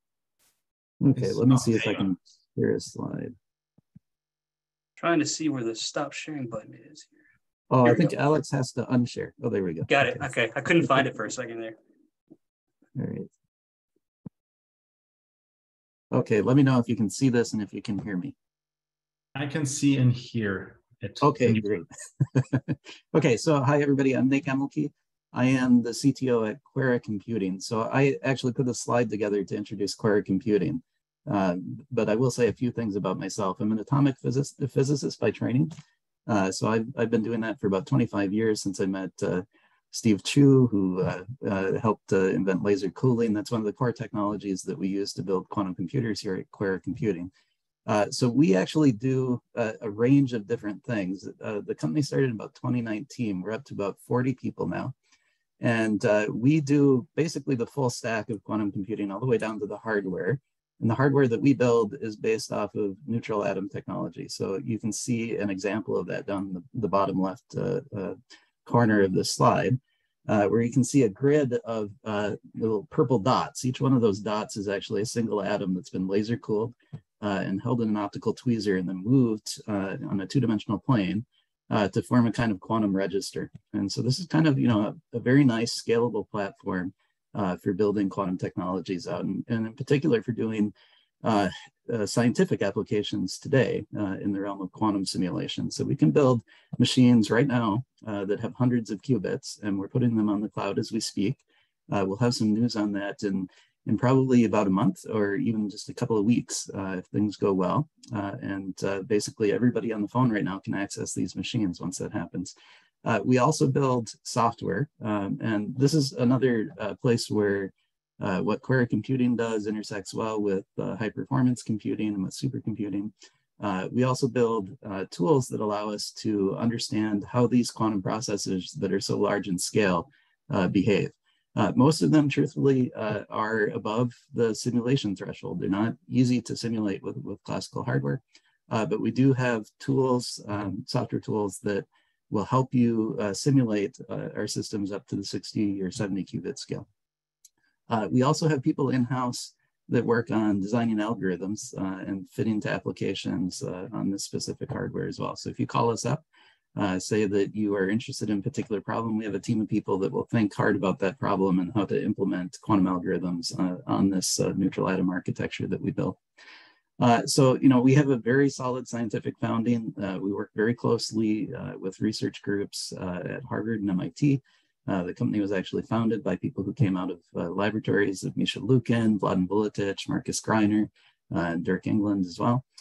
Okay, let me see if I can share a slide. Trying to see where the stop sharing button is here. Oh, here I think go. Alex has to unshare. Oh, there we go. Got okay. it. Okay, I couldn't find it for a second there. All right. Okay, let me know if you can see this and if you can hear me. I can see and hear Okay, great. okay, so hi everybody, I'm Nate Gemelke. I am the CTO at QuEra Computing. So I actually put a slide together to introduce QuEra Computing. Uh, but I will say a few things about myself. I'm an atomic physicist, physicist by training. Uh, so I've, I've been doing that for about 25 years since I met uh, Steve Chu, who uh, uh, helped uh, invent laser cooling. That's one of the core technologies that we use to build quantum computers here at QuEra Computing. So we actually do a, a range of different things. the company started in about 2019. We're up to about 40 people now. And we do basically the full stack of quantum computing all the way down to the hardware. And the hardware that we build is based off of neutral atom technology. So you can see an example of that down the, the bottom left uh, uh, corner of this slide, uh, where you can see a grid of uh, little purple dots. Each one of those dots is actually a single atom that's been laser cooled uh, and held in an optical tweezer and then moved uh, on a two-dimensional plane to form a kind of quantum register. And so this is kind of, you know, a, a very nice scalable platform uh, for building quantum technologies out, and, and in particular for doing uh, uh, scientific applications today uh, in the realm of quantum simulation. So we can build machines right now uh, that have hundreds of qubits, and we're putting them on the cloud as we speak. Uh, we'll have some news on that in, in probably about a month or even just a couple of weeks if things go well. and basically everybody on the phone right now can access these machines once that happens. Uh, we also build software, um, and this is another uh, place where uh, what QuEra computing does intersects well with uh, high performance computing and with supercomputing. Uh, we also build uh, tools that allow us to understand how these quantum processors that are so large in scale behave. Most of them, truthfully, are above the simulation threshold. They're not easy to simulate with, with classical hardware, but we do have tools, um, software tools that will help you uh, simulate uh, our systems up to the 60 or 70 qubit scale. Uh, we also have people in-house that work on designing algorithms uh, and fitting to applications uh, on this specific hardware as well. So if you call us up, uh, say that you are interested in a particular problem, we have a team of people that will think hard about that problem and how to implement quantum algorithms on this neutral atom architecture that we built. Uh, so, you know, we have a very solid scientific founding. Uh, we work very closely uh, with research groups uh, at Harvard and MIT. Uh, the company was actually founded by people who came out of laboratories of Misha Lukin, Vladan Vuletic, Markus Greiner, Dirk Englund as well.